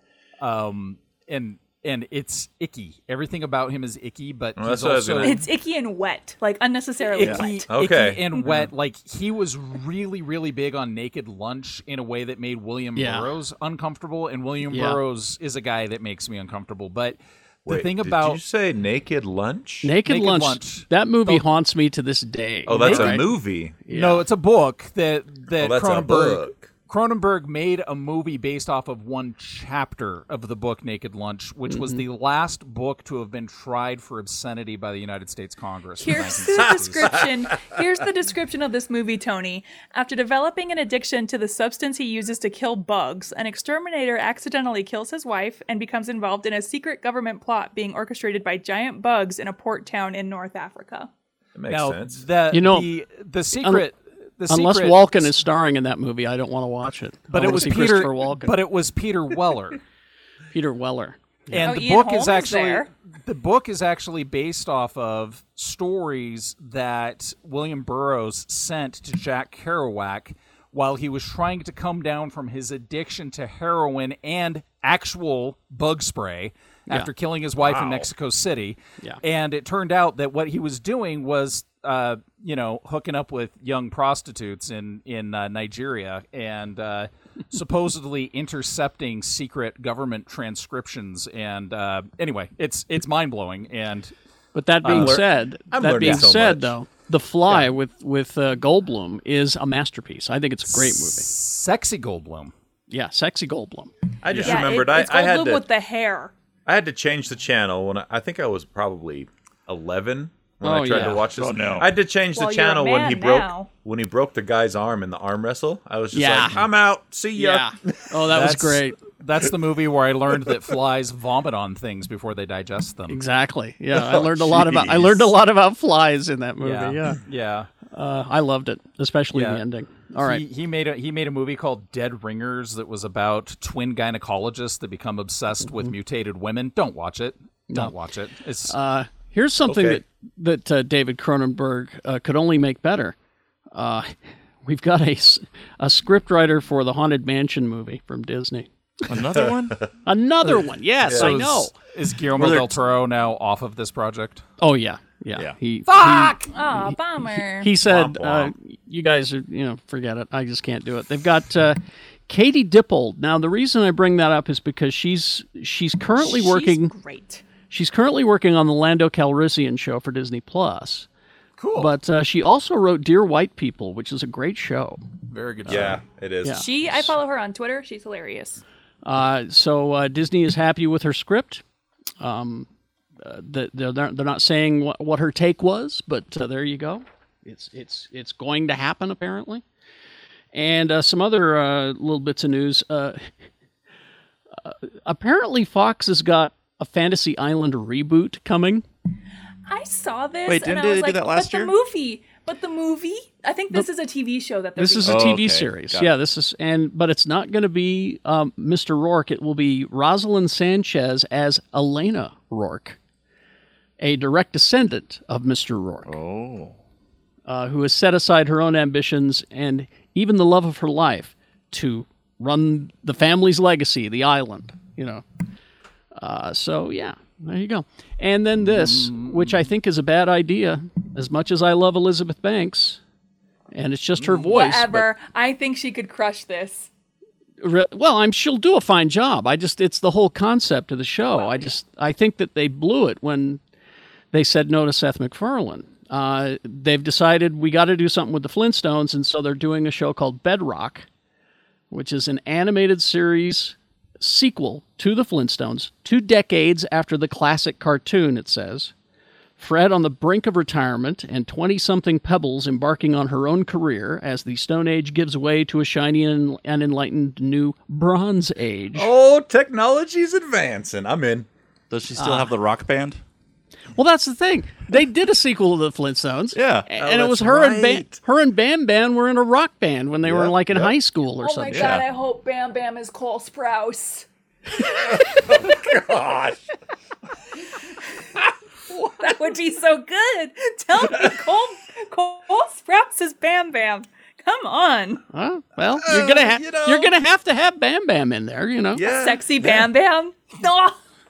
um, and and it's icky. Everything about him is icky, but Well, he's that's what I was also gonna- it's icky and wet, like unnecessarily icky, wet. Okay. icky and wet. Like he was really, really big on naked lunch in a way that made William Yeah. Burroughs uncomfortable, and William Yeah. Burroughs is a guy that makes me uncomfortable. But the Wait, thing did about you say Naked Lunch? Naked, Naked Lunch. Lunch. That movie haunts me to this day. oh, that's Right? a movie. no, it's a book that that Oh, that's a Cronenberg book. Cronenberg made a movie based off of one chapter of the book Naked Lunch, which was Mm-hmm. the last book to have been tried for obscenity by the United States Congress. in Here's the 1960s. description. Here's the description of this movie, Tony. After developing an addiction to the substance he uses to kill bugs, an exterminator accidentally kills his wife and becomes involved in a secret government plot being orchestrated by giant bugs in a port town in North Africa. That makes Now, sense. The, You know, the, the secret. the Unless secret- Walken is starring in that movie, I don't want to watch it. I but it wanna was see Peter. Christopher Walken, But it was Peter Weller, Peter Weller. and Oh, the Ian book Holmes is actually there. the book is actually based off of stories that William Burroughs sent to Jack Kerouac while he was trying to come down from his addiction to heroin and actual bug spray after killing his wife in Mexico City. Yeah. And it turned out that what he was doing was, uh, you know, hooking up with young prostitutes in in uh, Nigeria and uh, supposedly intercepting secret government transcriptions. And uh, anyway, it's it's mind blowing. And But that being lear- said, I'm that learning being so said much. though, The Fly with with uh, Goldblum is a masterpiece. I think it's a great movie. sexy Goldblum. Yeah, sexy Goldblum. I just Yeah, remembered it- I, it's I had Goldblum to with the hair. I had to change the channel when I, I think I was probably eleven when Oh, I tried yeah. to watch this. Oh, no. I had to change the Well, you're a channel when he man broke now. when he broke the guy's arm in the arm wrestle. I was just Yeah. like, I'm out. See ya. Yeah. Oh, that was That's great. That's the movie where I learned that flies vomit on things before they digest them. Exactly. Yeah, I learned a lot about I learned a lot about flies in that movie. Yeah, Oh, yeah. Uh, I loved it, especially Yeah. the ending. All right, He, he made a he made a movie called Dead Ringers that was about twin gynecologists that become obsessed with Mm-hmm. mutated women. Don't watch it. Don't watch it. It's uh, here's something Okay. that that uh, David Cronenberg uh, could only make better. Uh, we've got a s- a scriptwriter for the Haunted Mansion movie from Disney. Another one? Uh, Another one. Yes, I is- know. Is, Guillermo del Toro now off of this project? Oh yeah, yeah. Yeah. He Fuck. Aw, Ah, bummer. he said, Womp womp. Uh, "You guys are, you know, forget it. I just can't do it." They've got uh, Katie Dippold. Now, the reason I bring that up is because she's she's currently She's working. great. She's currently working on the Lando Calrissian show for Disney Plus. Cool. But uh, she also wrote Dear White People, which is a great show. Very good. Yeah, it is. Yeah. She, I follow her on Twitter. She's hilarious. Uh, so uh, Disney is happy with her script. Um, uh, the- they're, not- they're not saying what, what her take was, but uh, there you go. It's it's it's going to happen apparently. And uh, some other uh, little bits of news. Uh, uh, apparently, Fox has got a Fantasy Island reboot coming. I saw this. Wait, and didn't I was they do like, that last but year? The movie, but the movie. I think this is a TV show that they're This is a Oh, TV okay. series. Got Yeah, this is and but it's not going to be um, Mr. Rourke. It will be Rosalind Sanchez as Elena Rourke, a direct descendant of Mr. Rourke, Oh. uh, who has set aside her own ambitions and even the love of her life to run the family's legacy, the island. You know. Uh, so yeah, there you go. And then this, which I think is a bad idea, as much as I love Elizabeth Banks. And it's just her voice. but- Whatever. I think she could crush this. Re- well i'm she'll do a fine job i just it's the whole concept of the show i just i think that they blew it when they said no to seth macfarlane uh, they've decided we got to do something with the flintstones and so they're doing a show called bedrock which is an animated series sequel to the flintstones two decades after the classic cartoon it says Fred on the brink of retirement and 20 something Pebbles embarking on her own career as the Stone Age gives way to a shiny and, and enlightened new Bronze Age. Oh, technology's advancing. I'm in. Does she Uh, still have the rock band? Well, that's the thing. They did a sequel to the Flintstones. Yeah. a- And it Oh, was that's her and Bam, right. her and Bam Bam were in a rock band when they were Yep, like in yep. high school or Oh my something. god! I hope Bam Bam is Cole Sprouse. Oh, Gosh. That would be so good. Tell me, Cole, Cole Sprouse is Bam Bam. Come on, Huh? Well, you're gonna ha- Uh, you know. you're gonna have to have Bam Bam in there, you know. Uh, Yeah. sexy Bam Bam. No,